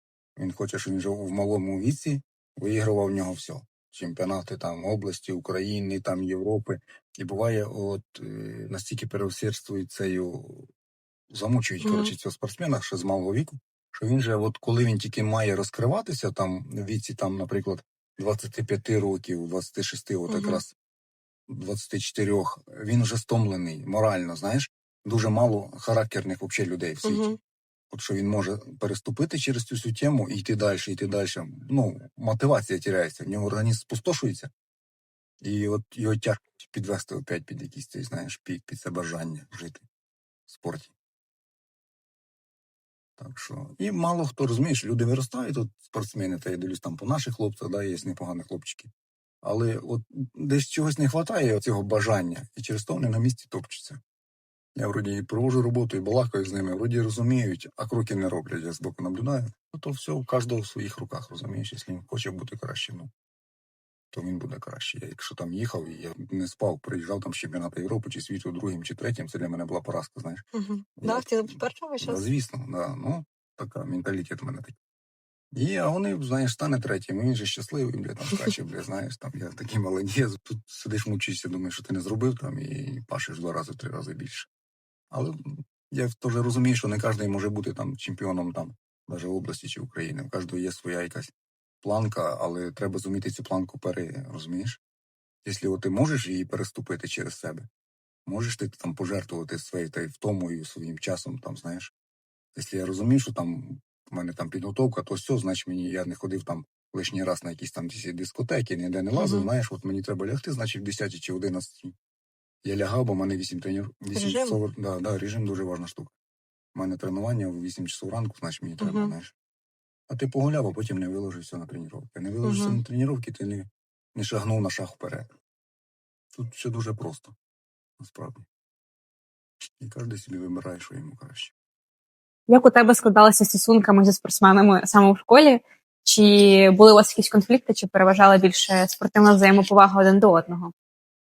Він хоче, щоб він жив в малому віці, виігрував в нього все. Чемпіонати там області, України, там Європи. І буває, от е, настільки переусердствують цею, замучують Мгм. коротше, цього спортсмена ще з малого віку, що він же, от коли він тільки має розкриватися там в віці, там, наприклад, 25 років, 26, от Мгм. якраз 24, він вже стомлений морально, знаєш, дуже мало характерних вообще людей в світі. Мгм. От що він може переступити через цю всю тему і йти далі, йти далі. Ну, мотивація тіряється, в нього організм спустошується, і от його тяжко підвести опять під якийсь цей, знаєш, під, під це бажання жити в спорті. Так що, і мало хто розумієш, люди виростають, от спортсмени, та я дивлюсь там по наших хлопцях, да, є непогані хлопчики. Але от десь чогось не вистачає цього бажання, і через то вони на місці топчуться. Я вроді і провожу роботу, і балакаю з ними, вроді розуміють, а кроки не роблять, я збоку наблюдаю. Ну, то все у кожного в своїх руках, розумієш, якщо він хоче бути кращим, ну, то він буде краще. Я якщо там їхав, і я не спав, приїжджав там з чемпіонату Європи, чи світу другим, чи третім, це для мене була поразка, знаєш. Угу. Я- хотіли б першого Да, звісно, да. Ну, така менталітет в мене такий. І, а вони, знаєш, стане третім, він же щасливий, бля, там скаче, бля, знаєш, там я такий молодець, тут сидиш, мучишся, думаєш, що ти не зробив там і пашеш два рази, три рази більше. Але я теж розумію, що не кожен може бути там чемпіоном там, навіть області чи України. У кожного є своя якась планка, але треба зуміти цю планку пере, розумієш? Якщо ти можеш її переступити через себе, можеш ти там пожертвувати своєю та й втомою, своїм часом, там, знаєш. Якщо я розумію, що там в мене там підготовка, то все, значить мені я не ходив там лишній раз на якісь там дискотеки, ніде не лазив, Мгм. знаєш, от мені треба лягти, значить в 10 чи 11. Я лягав, бо в мене 8 тренів, 8 Режим? часов. Да, да, режим дуже важна штука. У мене тренування в 8 часов ранку, значить мені треба, Мгм. знаєш. А ти погуляв, а потім не виложився на тренування. Не виложився Мгм. на тренування, ти не, не шагнув на шаг вперед. Тут все дуже просто, насправді. І кожен собі вибирає, що йому краще. Як у тебе складалися стосунками зі спортсменами саме в школі? Чи були у вас якісь конфлікти, чи переважала більше спортивна взаємоповага один до одного?